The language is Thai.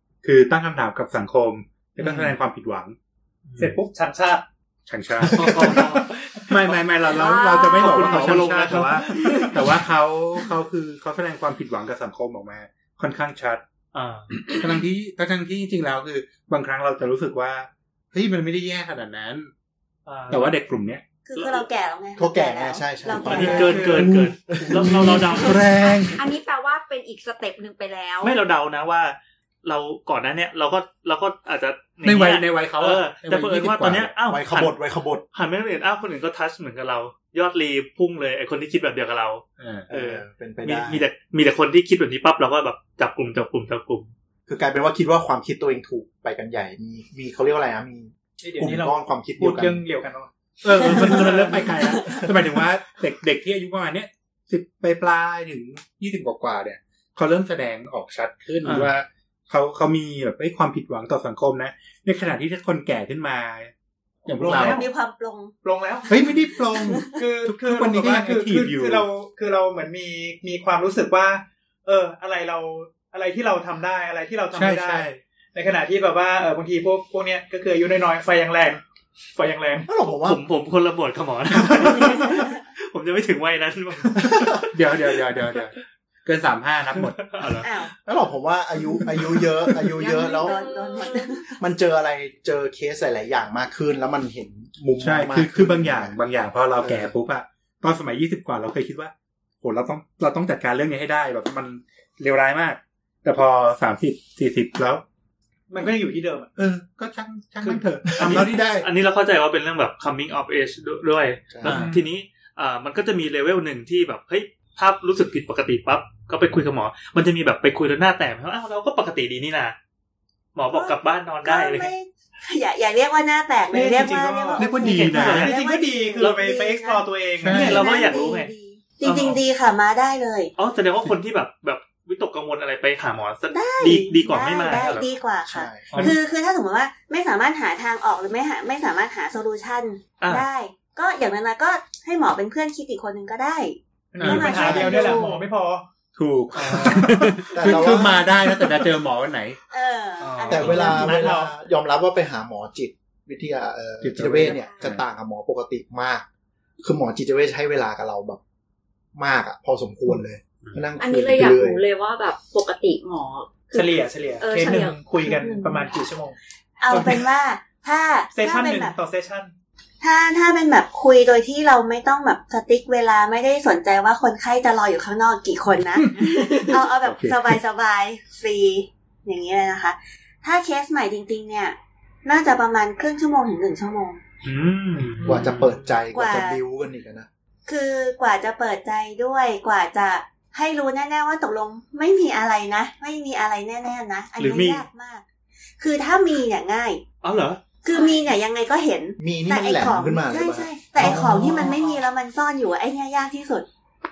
คือตั้งคำถามกับสังคม แล้วก็แสดงความผิดหวัง เสร็จปุ๊บชันชาติ ชังชาติ ไม่ไม่ไม่เราเราเราจะไม่บอกว่าเขาช่างชาติแต่ว่า แต่ว่าเขาเขาคือเขาแสดงความผิดหวังกับสังคมออกมา ค่อนข้างชัด อ่า ทั้งที่ทั้งที่จริงๆแล้วคือบางครั้งเราจะรู้สึกว่าเฮ้ยมันไม่ได้แย่ขนาดนั้น แต่ว่าเด็กกลุ่มเนี้ย คือคือเราแก่แล้วไง เขาแก่ ร ไงใช่ใช่ เรา ตอ แก่ น แล้ว เกินเกินเกินเราเราเราเดา แรง อันนี้แปลว่าเป็นอีกสเต็ปหนึ่งไปแล้ว ไม่เราเดานะว่า เราก่อนหนั้านเนี่ยเราก็เราก็อาจจะ ในวัย แห ใน ละ วัยเขา เออ อะ แต่เผอิญว่าตอนเนี้ยอ้าว ไว้ขบดไว้ขบด หันไปคนอื่นอ้าวคนอื่นก็ทัชเหมือนกับเรา ยอดรีพุ่งเลยไอคนที่คิดแบบเดียวกับเรา เออ เออ เป็นไป มี ได้ มีแต่มีแต่คนที่คิดแบบนี้ปั๊บเราก็แบบจับกลุ่มจับกลุ่มจับกลุ่ม คือกลายเป็นว่าคิดว่าความคิดตัวเองถูกไปกันใหญ่ มีมีเขาเรียกว่าอะไรนะมี นี่เดี๋ย กลุ่วม นี้เรา ก้อนความคิด พู เดีย ด วกัน เรื่องเดียวกันแล้ว เออมันมันเริ่มไปไกลแล้วแต่หมายถึงว่าเด็กเด็กที่อายุประมาณเนี้ยสิบปลายปลายๆถึงยี่สิบกว่าๆเนี่ยเขาเริ่มแสดงออกชัดขึ้น อ่า ว่าเขาเขามีแบบไอ้ยความผิดหวังต่อสังคมนะ ในขณะที่ถ้าคนแก่ขึ้นมา อย่างพวกเรา มีความปรง ลงแล้ว เฮ้ยไม่ได้ปลง คือ ทุก คือ ทุกวันนี้ก็ยัง คือ active คือ อยู่ คือเราคือเราเหมือนมีมีความรู้สึกว่า เออ อะไรเราอะไรที่เราทำได้อะไรที่เราทำ ใช่ ไม่ได้ ใช่ ในขณะที่แบบว่าเออบางทีพวกพวกเนี้ยก็คืออายุน้อยๆไฟยังแรงไฟยังแรง แล้วเราผมว่า ผมผมคนละบทขมอนะ ผมจะไม่ถึงวัยนั้น เดี๋ยวเดี๋ยวเดี๋ยวเดี๋ยวเดี๋ยวเกินสามห้านับหมด เอาละ อ้าว แล้วเราผมว่าอายุอายุเยอะ อายุเยอะแล้ว โดนโดนหมด มันเจออะไรเจอเคสหลาย ๆ อย่างมากขึ้น แล้วมันเห็นมุม ใช่ มก คือ ขึ้น คือบางอย่างบางอย่างพอเราแก่ปุ๊บอะตอนสมัยยี่สิบกว่าเราเคยคิดว่าโหเราต้องเราต้องจัดการเรื่องนี้ให้ได้แบบมันเลวร้ายมาก แต่พอสามสิบสี่สิบแล้ว มันก็ยังอยู่ที่เดิมอะ เออ ก็ช่างช่างมันเถอะทำเท่าที่ได้ อันนี้เราเข้าใจว่าเป็นเรื่องแบบ coming of age ด้วยด้วยแล้ว อ่า ทีนี้อ่ามันก็จะมีเลเวลหนึ่งที่แบบเฮ้ยถ้ารู้สึกผิดปกติปั๊บก็ไปคุยกับหมอ มันจะมีแบบไปคุยแล้วหน้าแตกไหมว่าอ้าวเราก็ปกติดีนี่นาหมอบอกกลับบ้านนอนได้เลย ไม่ อย่าอย่าเรียกว่าหน้าแตกเลย เรี เรี ย ย ก ก จริง ว่า ๆก็ เรียกว่า เรียกว่าดีนะ จริงๆก็ดีคือเราไปไป explore ตัวเอง ใช่ เราก็อยากรู้ไง ดีจริง ๆ ดีค่ะมาได้เลย อ๋อแสดงว่าคนที่แบบแบบวิตกกังวลอะไรไปหาหมอสัก ได้ ดีดีกว่าไม่มา ด้ เหรอ ดีกว่าค่ะ ใช่ คือคือถ้าสมมติว่าไม่สามารถหาทางออกหรือไม่หาไม่สามารถหาโซลูชัน อ่า ได้ ก็อย่างนั้นนะก็ให้หมอเป็นเพื่อนคิดอีกคนหนึ่งก็ได้ มีปัญหาเดียวเนี่ยแหละหมอไม่พอ ถูก แต่ คือ เรา คือ ว่า มาได้นะแต่จะเจอหมอวันไหน เอออะไร แต่เวลา นั เว ดเรา ลายอมรับว่าไปหาหมอจิตวิทยาเอ่อ จิ จิ ต ต เว เว ช ชเนี่ยจะต่างกับหมอปกติมาก คือหมอจิตเวชให้เวลากับเราแบบ มากอะพอสมควรเลยมานั่ง อันนี้เลย คุ อยาก ไป รู้เลยว่าแบบปกติหมอคือ เฉลี่ยเฉลี่ย เออ เคสหเฉนึ่งลี่ย คุยกันประมาณกี่ชั่วโมง เอาเป็นว่าถ้า เซส ถ้า ชั่น เป็นหนึ่ง แบบ ต่อเซสชั่น ถ้าถ้าเป็นแบบคุยโดยที่เราไม่ต้องแบบสติ๊กเวลาไม่ได้สนใจว่าคนไข้จะรออยู่ข้างนอกกี่คนนะ เอาเอาแบบ โอเค สบายสบายฟรีอย่างนี้เลยนะคะ ถ้าเคสใหม่จริง ๆ เนี่ย น่าจะประมาณครึ่งชั่วโมงถึงหนึ่งชั่วโมง อืม กว่าจะเปิดใจกว่าจะ กว่า ดิวกันอีกอะนะ คือกว่าจะเปิดใจด้วยกว่าจะให้รู้แน่ๆว่าตกลงไม่มีอะไรนะ ไม่มีอะไรแน่ๆนะ อัน หรือมี นี้ยากมาก คือถ้ามีเนี่ยง่าย อ๋อเหรอ คือมีเนี่ยยังไงก็เห็น มีนี่ แต่ มัน ไอ้ แหลม ของ ขึ้นมาเล ใช่ ยป่ะ ใช่แต่ไอ้ของที่มันไม่มีแล้วมันซ่อนอยู่ไอ้เนี่ยยากที่สุด